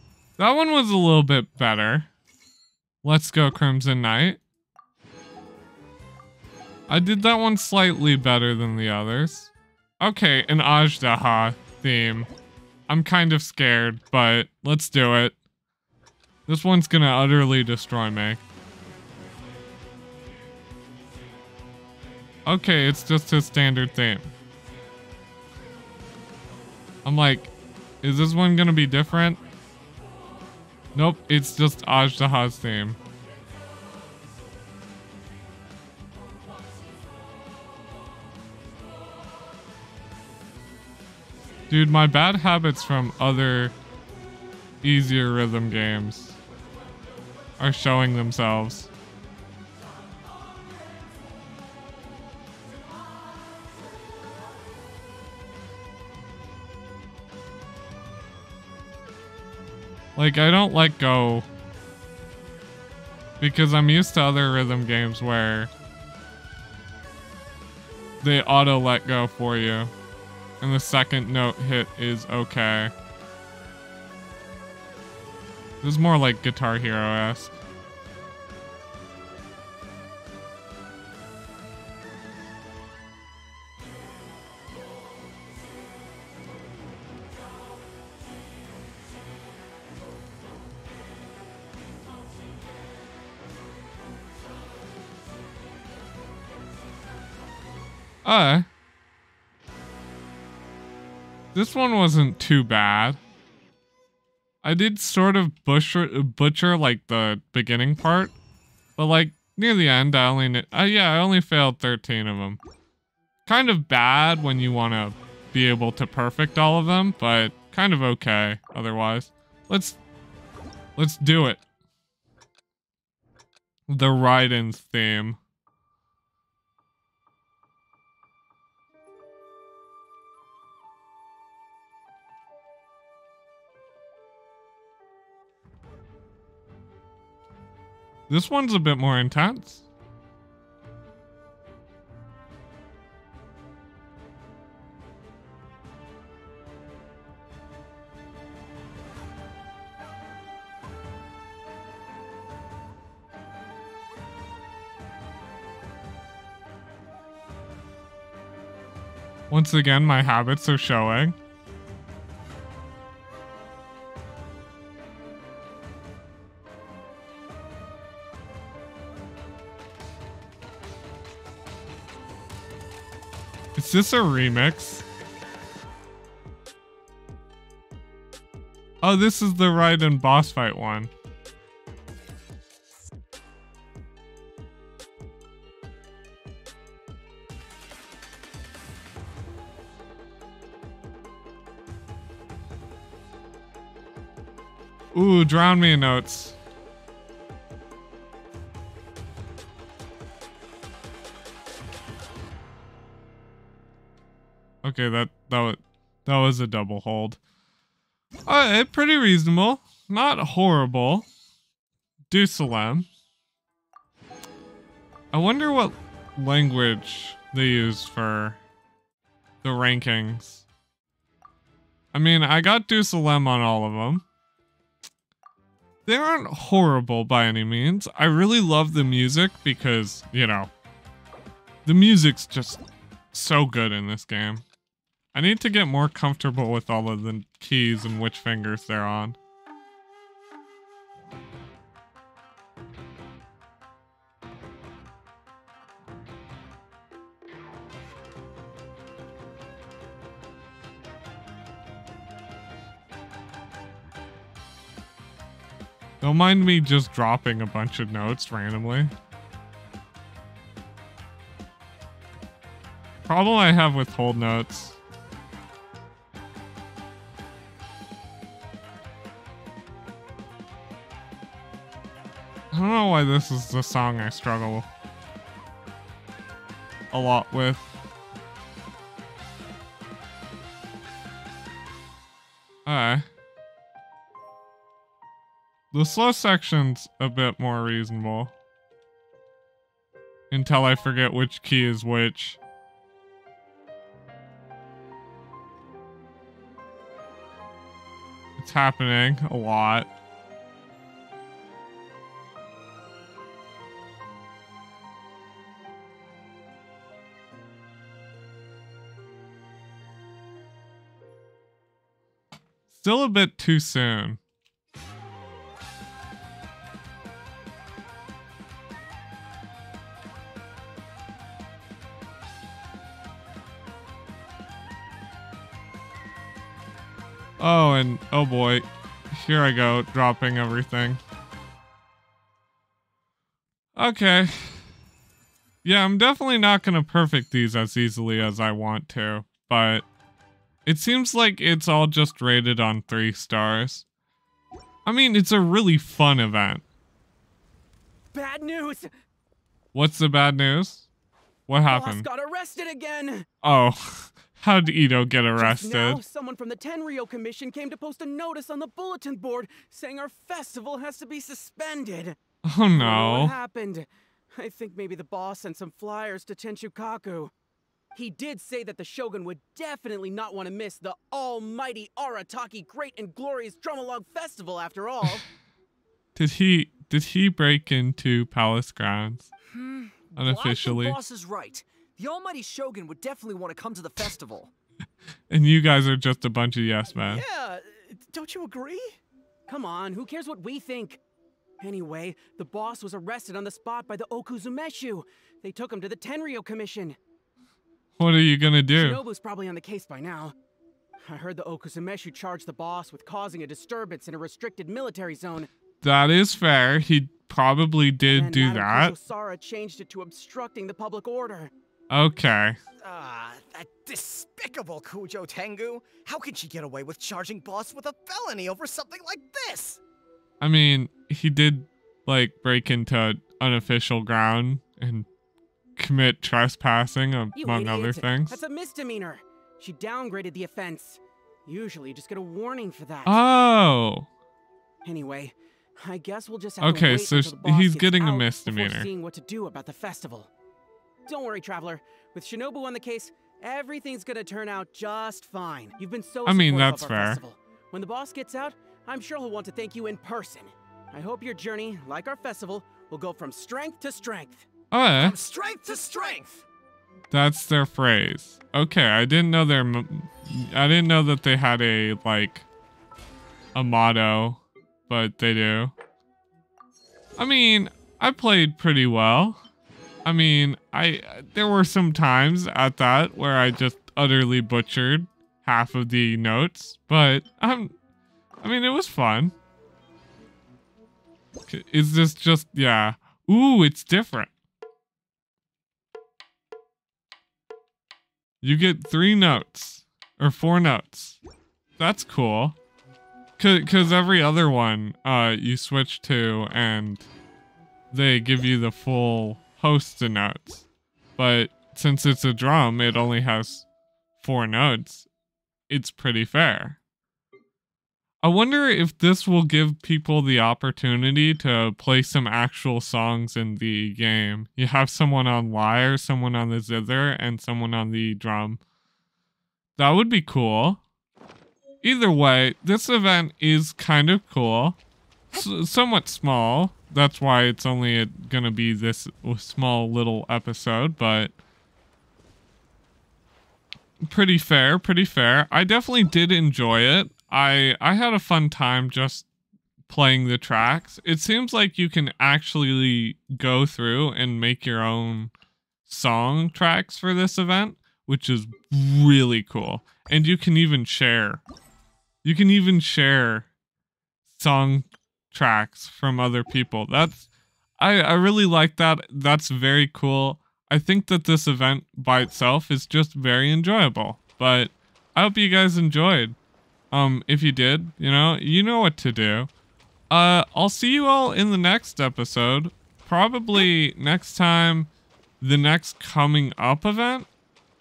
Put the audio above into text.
Better. Let's go Crimson Knight. I did that one slightly better than the others. Okay, an Azhdaha theme. I'm kind of scared, but let's do it. This one's gonna utterly destroy me. Okay, it's just his standard theme. I'm like, is this one gonna be different? Nope, it's just Azhdaha's theme. Dude, my bad habits from other easier rhythm games are showing themselves. Like, I don't let go because I'm used to other rhythm games where they auto let go for you and the second note hit is okay. This is more like Guitar Hero-esque. Uh. This one wasn't too bad. I did sort of butcher, butcher like the beginning part, but like near the end, I only, uh, yeah, I only failed 13 of them. Kind of bad when you want to be able to perfect all of them, but kind of okay otherwise. Let's, let's do it. The Raiden's theme. This one's a bit more intense. Once again, my habits are showing. Is this a remix? Oh, this is the Raiden boss fight one. Ooh, drown me in notes. Okay, that that was that was a double hold. Alright, eh, pretty reasonable. Not horrible. Du Salem. I wonder what language they use for the rankings. I mean, I got Du Salem on all of them. They aren't horrible by any means. I really love the music because, you know, the music's just so good in this game. I need to get more comfortable with all of the keys and which fingers they're on. Don't mind me just dropping a bunch of notes randomly. Problem I have with hold notes. I don't know why this is the song I struggle a lot with. Alright. The slow section's a bit more reasonable. Until I forget which key is which. It's happening a lot. Still a bit too soon. Oh, and oh boy. Here I go, dropping everything. Okay. Yeah, I'm definitely not going to perfect these as easily as I want to, but it seems like it's all just rated on three stars. I mean, it's a really fun event. Bad news! What's the bad news? What happened? Boss got arrested again! Oh, How did Itto get Just arrested? now, someone from the Tenryou Commission came to post a notice on the bulletin board saying our festival has to be suspended. Oh I don't know no. What happened? I think maybe the boss sent some flyers to Tenshukaku. He did say that the Shogun would definitely not want to miss the almighty Arataki Great and Glorious Drumalong Festival after all. Did he did he break into palace grounds Hmm. unofficially? Well, Boss is right. The almighty Shogun would definitely want to come to the festival. And you guys are just a bunch of yes men. Yeah, don't you agree? Come on, who cares what we think? Anyway, the boss was arrested on the spot by the Okuzumeshu. They took him to the Tenryou Commission. What are you gonna do? Shinobu's probably on the case by now. I heard the Okuzumeshu charged the boss with causing a disturbance in a restricted military zone. That is fair. He probably did and do Madame that. Kujo Sara changed it to obstructing the public order. Okay. Ah, that despicable Kujo Tengu. How can she get away with charging Boss with a felony over something like this? I mean, he did like break into unofficial ground and commit trespassing among other things. That's a misdemeanor. She downgraded the offense. Usually, just get a warning for that. Oh. Anyway, I guess we'll just have to Okay, wait so the he's getting a misdemeanor. Seeing what to do about the festival. Don't worry, traveler. With Shinobu on the case, everything's gonna turn out just fine. You've been so I mean, that's of our fair. festival. When the boss gets out, I'm sure he'll want to thank you in person. I hope your journey, like our festival, will go from strength to strength. Oh, yeah. From strength to strength. That's their phrase. Okay, I didn't know their. I didn't know that they had a like a motto, but they do. I mean, I played pretty well. I mean, I there were some times at that where I just utterly butchered half of the notes, but I'm. I mean, it was fun. Is this just yeah? Ooh, it's different. You get three notes or four notes. That's cool. Cause, Cause every other one, uh, you switch to and they give you the full host of notes. But since it's a drum, it only has four notes. It's pretty fair. I wonder if this will give people the opportunity to play some actual songs in the game. You have someone on lyre, someone on the zither, and someone on the drum. That would be cool. Either way, this event is kind of cool. S- somewhat small. That's why it's only gonna be this small little episode, but pretty fair, pretty fair. I definitely did enjoy it. I I had a fun time just playing the tracks. It seems like you can actually go through and make your own song tracks for this event, which is really cool. And you can even share. You can even share song tracks from other people. That's I I really like that. That's very cool. I think that this event by itself is just very enjoyable. But I hope you guys enjoyed. Um if you did, you know, you know what to do. Uh I'll see you all in the next episode. Probably next time the next coming up event,